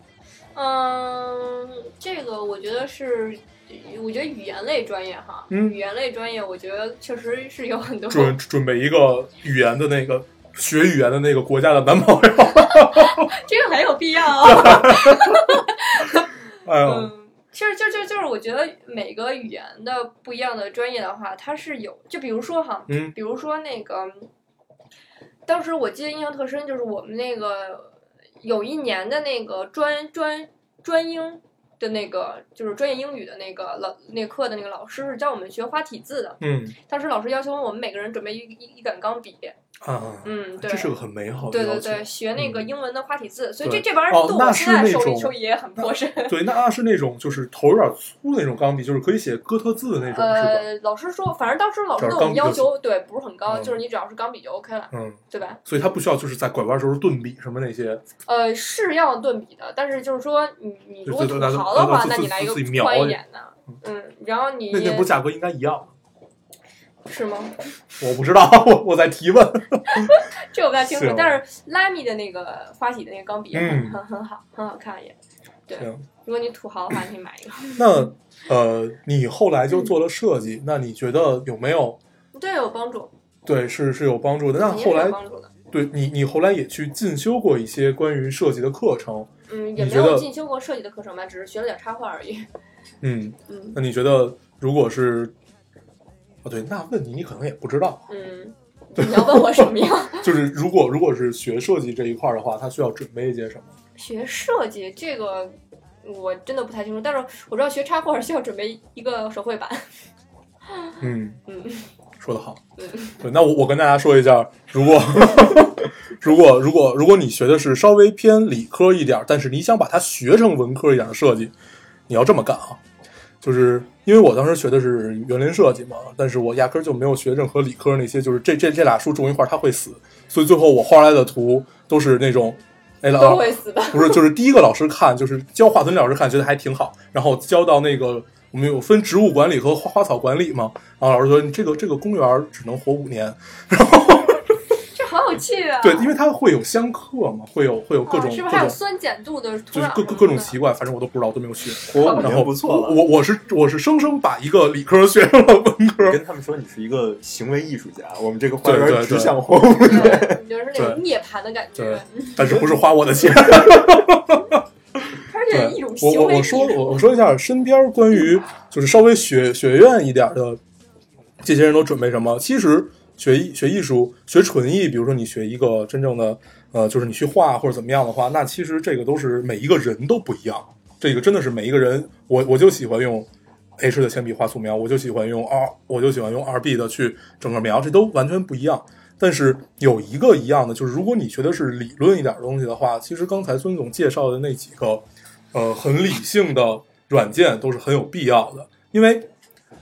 嗯，这个我觉得是，我觉得语言类专业哈，嗯语言类专业，我觉得确实是有很 多准准备一个语言的那个学语言的那个国家的男朋友。 这个很有必要啊。哎呦，嗯，其实就就就是我觉得每个语言的不一样的专业的话，它是有，就比如说哈，嗯比如说那个，当时我记得印象特深，就是我们那个有一年的那个专专专英的那个，就是专业英语的那个老那课的那个老师是教我们学花体字的。嗯当时老师要求我们每个人准备一一一杆钢笔，啊，嗯，对这，是个很美好的对要对求。对，学那个嗯英文的花体字，所以这对这玩意哦儿对那我是现在那受益种受益也很颇深。对，那啊是那种就是头有点粗的那种钢笔，就是可以写哥特字的那种，是吧？呃，老师说，反正当时老师只要是对我们钢笔就要求对不是很高，嗯就是你只要是钢笔就 OK 了，嗯，对吧？所以他不需要就是在拐弯时候顿笔什么那些。呃，是要顿笔的，但是就是说你你如果对土对对豪的对话对，那自你来一个自己瞄宽一一点的，嗯，然后你那那不是价格应该一样吗？是吗？我不知道，我我在提问。这我不太清楚是哦，但是拉米的那个花体的那个钢笔也嗯很很很好，很好看也。对行，如果你土豪的话，你买一个。嗯那呃，你后来就做了设计，那你觉得有没有 对，有帮助，对是是有帮助的？那肯定后是有来帮助的。对你你后来也去进修过一些关于设计的课程，嗯，也你没觉得有进修过设计的课程吧，只是学了点插画而已。嗯，嗯那你觉得如果是啊，对，那问你你可能也不知道，嗯， 你要问我什么呀？就是如果如果是学设计这一块儿的话，他需要准备一些什么？学设计这个我真的不太清楚，但是我知道学插画需要准备一个手绘板。嗯嗯，说得好嗯。对，那我我跟大家说一下，如果 如果如果如果你学的是稍微偏理科一点儿，但是你想把它学成文科一点儿的设计，你要这么干啊，就是因为我当时学的是园林设计嘛，但是我压根儿就没有学任何理科那些，就是这这这俩树种一块儿它会死，所以最后我画出来的图都是那种。哎，老都会死的。不是，就是第一个老师看，就是教化粪老师看，觉得还挺好。然后教到那个我们有分植物管理和花花草管理嘛，然后老师说你这个这个公园儿只能活五年，这好有趣啊！对，因为它会有相克嘛，会有会有各种、啊、是不各是还有种。酸碱度的土就是壤各什各么各种的奇怪，反正我都不知道，都没有学。活五然年后不错了我我我是我是生生把一个理科学成了文科，跟他们说你是一个行为艺术家，我们这个花对对园对只想活。对，你就是那种涅槃的感觉嗯对，但是不是花我的钱。而且一种我行我为我艺术说我我说一下身边关于就是稍微学学院一点的这些人都准备什么？其实学艺学艺术学纯艺，比如说你学一个真正的呃，就是你去画或者怎么样的话，那其实这个都是每一个人都不一样。这个真的是每一个人，我我就喜欢用 H 的铅笔画素描，我就喜欢用 R，我就喜欢用 RB 的去整个描，这都完全不一样。但是有一个一样的，就是如果你学的是理论一点的东西的话，其实刚才孙总介绍的那几个，呃，很理性的软件都是很有必要的，因为